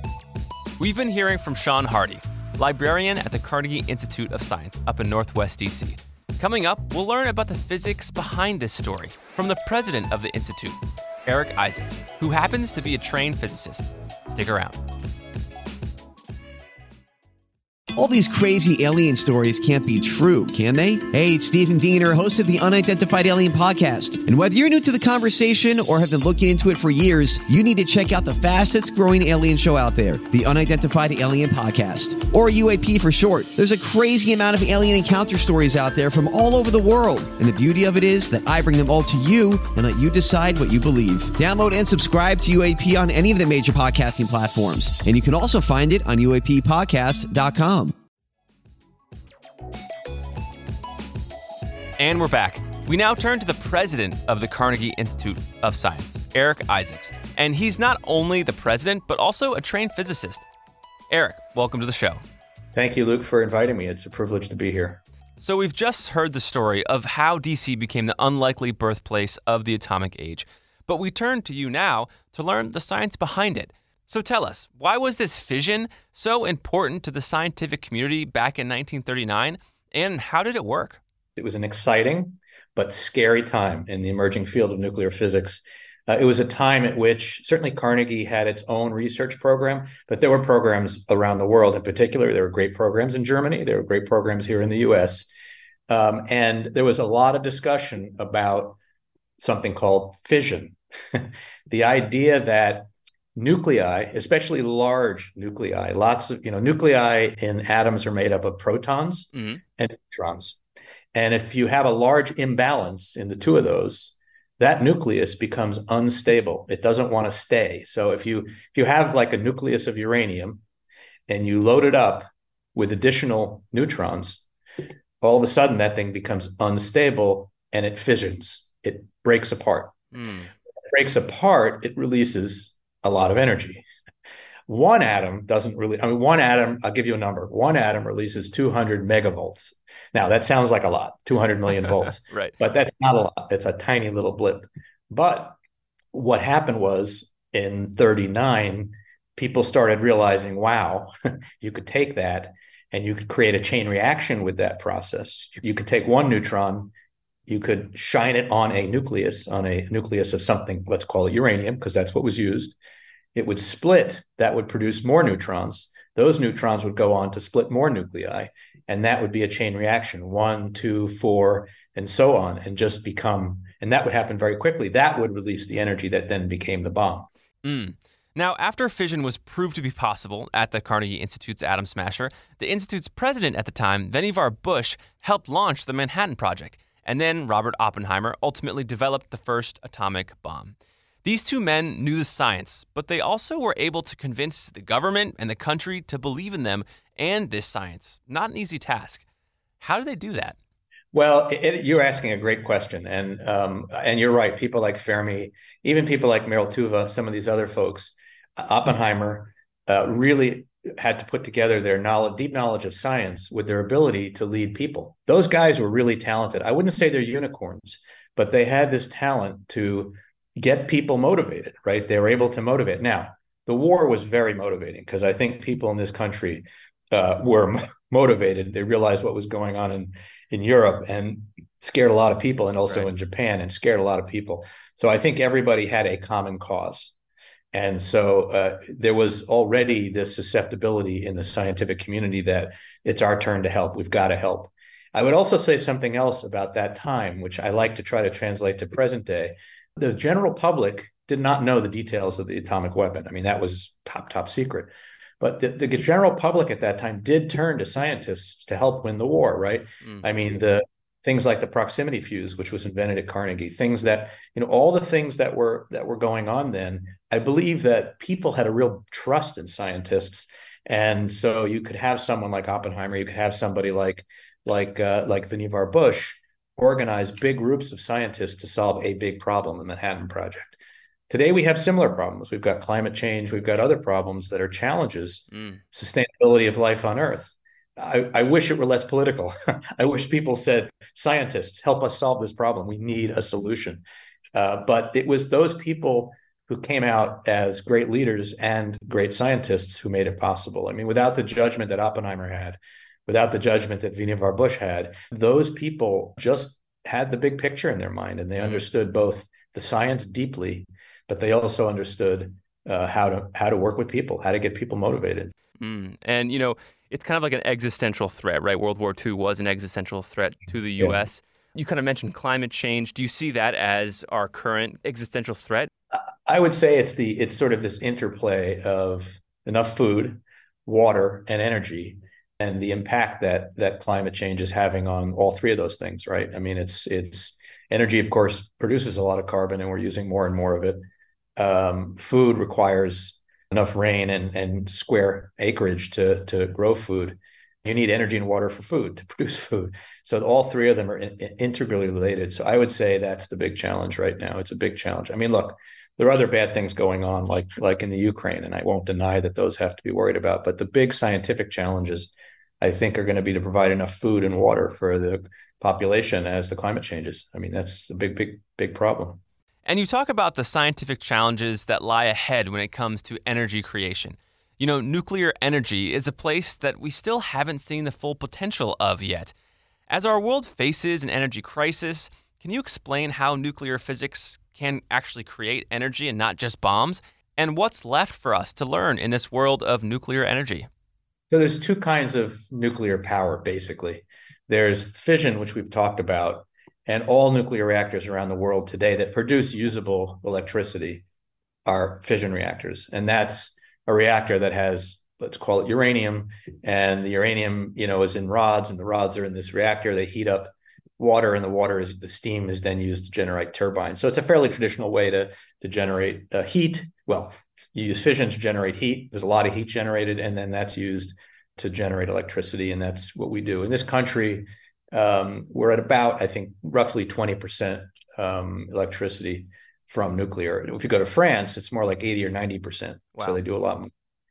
We've been hearing from Shaun Hardy, librarian at the Carnegie Institute of Science up in Northwest DC. Coming up, we'll learn about the physics behind this story from the president of the Institute, Eric Isaacs, who happens to be a trained physicist. Stick around. All these crazy alien stories can't be true, can they? Hey, it's Stephen Diener, host of the Unidentified Alien Podcast. And whether you're new to the conversation or have been looking into it for years, you need to check out the fastest growing alien show out there, the Unidentified Alien Podcast, or UAP for short. There's a crazy amount of alien encounter stories out there from all over the world. And the beauty of it is that I bring them all to you and let you decide what you believe. Download and subscribe to UAP on any of the major podcasting platforms. And you can also find it on UAPpodcast.com. And we're back. We now turn to the president of the Carnegie Institute of Science, Eric Isaacs. And he's not only the president, but also a trained physicist. Eric, welcome to the show. Thank you, Luke, for inviting me. It's a privilege to be here. So, we've just heard the story of how DC became the unlikely birthplace of the atomic age. But we turn to you now to learn the science behind it. So, tell us, why was this fission so important to the scientific community back in 1939? And how did it work? It was an exciting but scary time in the emerging field of nuclear physics. Uh, it was a time at which certainly Carnegie had its own research program, but there were programs around the world. In particular, there were great programs in Germany, there were great programs here in the US. Um, and there was a lot of discussion about something called fission the idea that nuclei, especially large nuclei, lots of, you know, nuclei in atoms are made up of protons mm-hmm. and neutrons. And if you have a large imbalance in the two of those, that nucleus becomes unstable. It doesn't want to stay. So if you if you have like a nucleus of uranium and you load it up with additional neutrons, all of a sudden that thing becomes unstable and it fissions. It breaks apart. Mm. It breaks apart, it releases a lot of energy. One atom doesn't really, I mean, one atom, I'll give you a number. One atom releases 200 megavolts. Now, that sounds like a lot, 200 million volts. right. But that's not a lot. It's a tiny little blip. But what happened was in 39, people started realizing, wow, you could take that and you could create a chain reaction with that process. You could take one neutron, you could shine it on a nucleus, on a nucleus of something, let's call it uranium, because that's what was used it would split, that would produce more neutrons. Those neutrons would go on to split more nuclei, and that would be a chain reaction one, two, four, and so on, and just become, and that would happen very quickly. That would release the energy that then became the bomb. Mm. Now, after fission was proved to be possible at the Carnegie Institute's Atom Smasher, the Institute's president at the time, Vannevar Bush, helped launch the Manhattan Project. And then Robert Oppenheimer ultimately developed the first atomic bomb. These two men knew the science, but they also were able to convince the government and the country to believe in them and this science. Not an easy task. How do they do that? Well, it, you're asking a great question, and um, and you're right. People like Fermi, even people like Merle Tuve, some of these other folks, Oppenheimer, uh, really had to put together their knowledge, deep knowledge of science, with their ability to lead people. Those guys were really talented. I wouldn't say they're unicorns, but they had this talent to get people motivated, right? They were able to motivate. Now, the war was very motivating because I think people in this country uh, were motivated. They realized what was going on in in Europe and scared a lot of people, and also right. in Japan and scared a lot of people. So I think everybody had a common cause, and so uh, there was already this susceptibility in the scientific community that it's our turn to help. We've got to help. I would also say something else about that time, which I like to try to translate to present day, the general public did not know the details of the atomic weapon. I mean, that was top, top secret. But the, the general public at that time did turn to scientists to help win the war, right? Mm. I mean, the things like the proximity fuse, which was invented at Carnegie, things that, you know, all the things that were that were going on then, I believe that people had a real trust in scientists. And so you could have someone like Oppenheimer, you could have somebody like like uh, like Vannevar Bush, organize big groups of scientists to solve a big problem, the Manhattan Project. Today, we have similar problems. We've got climate change, we've got other problems that are challenges, mm. sustainability of life on Earth. I, I wish it were less political. I wish people said, scientists, help us solve this problem. We need a solution. Uh, but it was those people who came out as great leaders and great scientists who made it possible. I mean, without the judgment that Oppenheimer had, without the judgment that Vannevar Bush had. Those people just had the big picture in their mind and they mm. understood both the science deeply, but they also understood uh, how to how to work with people, how to get people motivated. Mm. And you know, it's kind of like an existential threat, right? World War II was an existential threat to the Yeah. U.S. You kind of mentioned climate change. Do you see that as our current existential threat? I would say it's the it's sort of this interplay of enough food, water, and energy, and the impact that that climate change is having on all three of those things. Right? I mean, it's it's energy, of course, produces a lot of carbon, and we're using more and more of it. Um, food requires enough rain and and square acreage to to grow food. You need energy and water for food to produce food. So all three of them are in, integrally related. So I would say that's the big challenge right now. It's a big challenge. I mean, look, there are other bad things going on, like like in the Ukraine, and I won't deny that those have to be worried about. But the big scientific challenges, I think, are going to be to provide enough food and water for the population as the climate changes. I mean, that's the big, big, big problem. And you talk about the scientific challenges that lie ahead when it comes to energy creation. You know, nuclear energy is a place that we still haven't seen the full potential of yet. As our world faces an energy crisis, can you explain how nuclear physics can actually create energy and not just bombs? And what's left for us to learn in this world of nuclear energy? So there's two kinds of nuclear power, basically. There's fission, which we've talked about, and all nuclear reactors around the world today that produce usable electricity are fission reactors. And that's a reactor that has, let's call it uranium, and the uranium, you know, is in rods, and the rods are in this reactor. They heat up water, and the water is the steam is then used to generate turbines. So it's a fairly traditional way to to generate uh, heat. Well, you use fission to generate heat. There's a lot of heat generated, and then that's used to generate electricity, and that's what we do in this country. Um, we're at about, I think, roughly 20% um, electricity from nuclear. If you go to France, it's more like 80 or 90%. Wow. So they do a lot more.